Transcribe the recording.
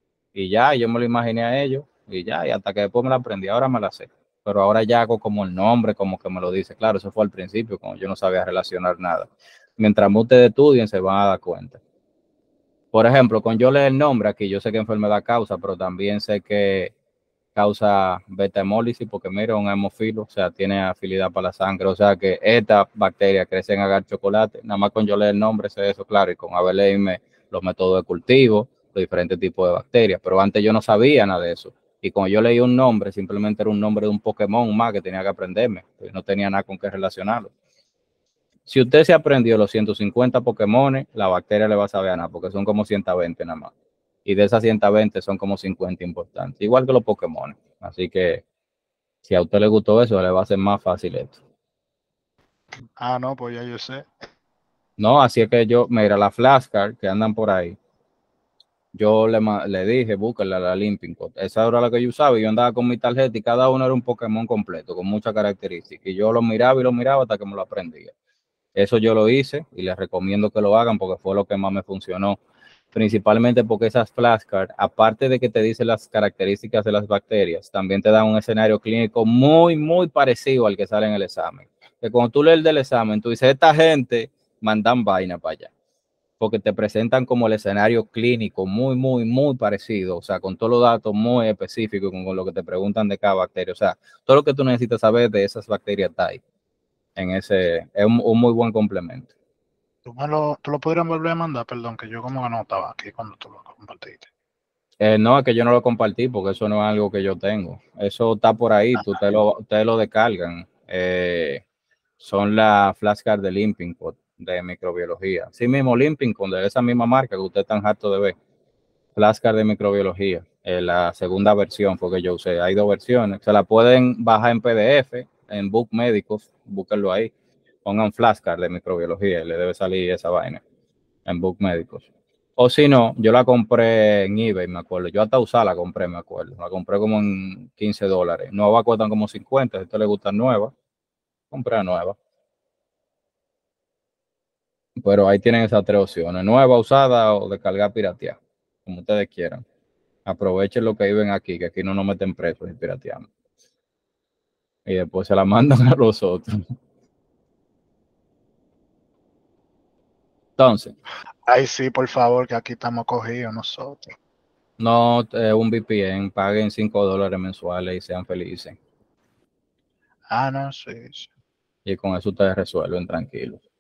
Y ya, yo me lo imaginé a ellos y ya, y hasta que después me la aprendí, ahora me la sé. Pero ahora ya hago como el nombre, como que me lo dice. Claro, eso fue al principio, como yo no sabía relacionar nada. Mientras ustedes estudien, se van a dar cuenta. Por ejemplo, con yo leer el nombre aquí, yo sé qué enfermedad causa, pero también sé que causa beta hemólisis, porque mira, un hemofilo, o sea, tiene afinidad para la sangre, o sea que esta bacteria crece en agar chocolate, nada más con yo leer el nombre sé eso, claro, y con haber leído los métodos de cultivo, los diferentes tipos de bacterias, pero antes yo no sabía nada de eso. Y cuando yo leí un nombre, simplemente era un nombre de un Pokémon más que tenía que aprenderme, pues no tenía nada con qué relacionarlo. Si usted se aprendió los 150 Pokémon, la bacteria le va a saber a nada, porque son como 120 nada más. Y de esas 120 son como 50 importantes, igual que los Pokémon. Así que si a usted le gustó eso, le va a ser más fácil esto. Ah, no, pues ya yo sé. No, así es que yo, mira, la flashcard que andan por ahí, yo le, le dije, búsquenla la Limping Esa era la que yo usaba y yo andaba con mi tarjeta y cada uno era un Pokémon completo, con muchas características. Y yo lo miraba y lo miraba hasta que me lo aprendía. Eso yo lo hice y les recomiendo que lo hagan porque fue lo que más me funcionó. Principalmente porque esas flashcards, aparte de que te dicen las características de las bacterias, también te dan un escenario clínico muy, muy parecido al que sale en el examen. Que cuando tú lees el del examen, tú dices, esta gente mandan vaina para allá porque te presentan como el escenario clínico muy, muy, muy parecido, o sea, con todos los datos muy específicos, con, lo que te preguntan de cada bacteria, o sea, todo lo que tú necesitas saber de esas bacterias está ahí. En ese, es un, muy buen complemento. ¿Tú, lo, ¿Tú lo podrías volver a mandar? Perdón, que yo como que no estaba aquí cuando tú lo compartiste. Eh, no, es que yo no lo compartí porque eso no es algo que yo tengo. Eso está por ahí, tú te lo, te lo descargan. Eh, son las flashcards de Limping de microbiología. Sí mismo Limping, de esa misma marca que usted está tan harto de ver. Flashcard de microbiología, eh, la segunda versión fue que yo usé. Hay dos versiones. Se la pueden bajar en PDF, en Book Médicos, búsquenlo ahí. Pongan flashcard de microbiología y le debe salir esa vaina en Book Médicos. O si no, yo la compré en eBay, me acuerdo. Yo hasta usar la compré, me acuerdo. La compré como en 15 dólares. Nueva cuestan como 50. Si a usted le gusta nueva, compré nueva. Pero ahí tienen esas tres opciones, nueva, usada o descargar pirateada, como ustedes quieran. Aprovechen lo que viven aquí, que aquí no nos meten presos y pirateamos. Y después se la mandan a los otros. Entonces. Ay, sí, por favor, que aquí estamos cogidos nosotros. No, eh, un VPN, paguen 5 dólares mensuales y sean felices. Ah, no, sí, sí. Y con eso ustedes resuelven tranquilos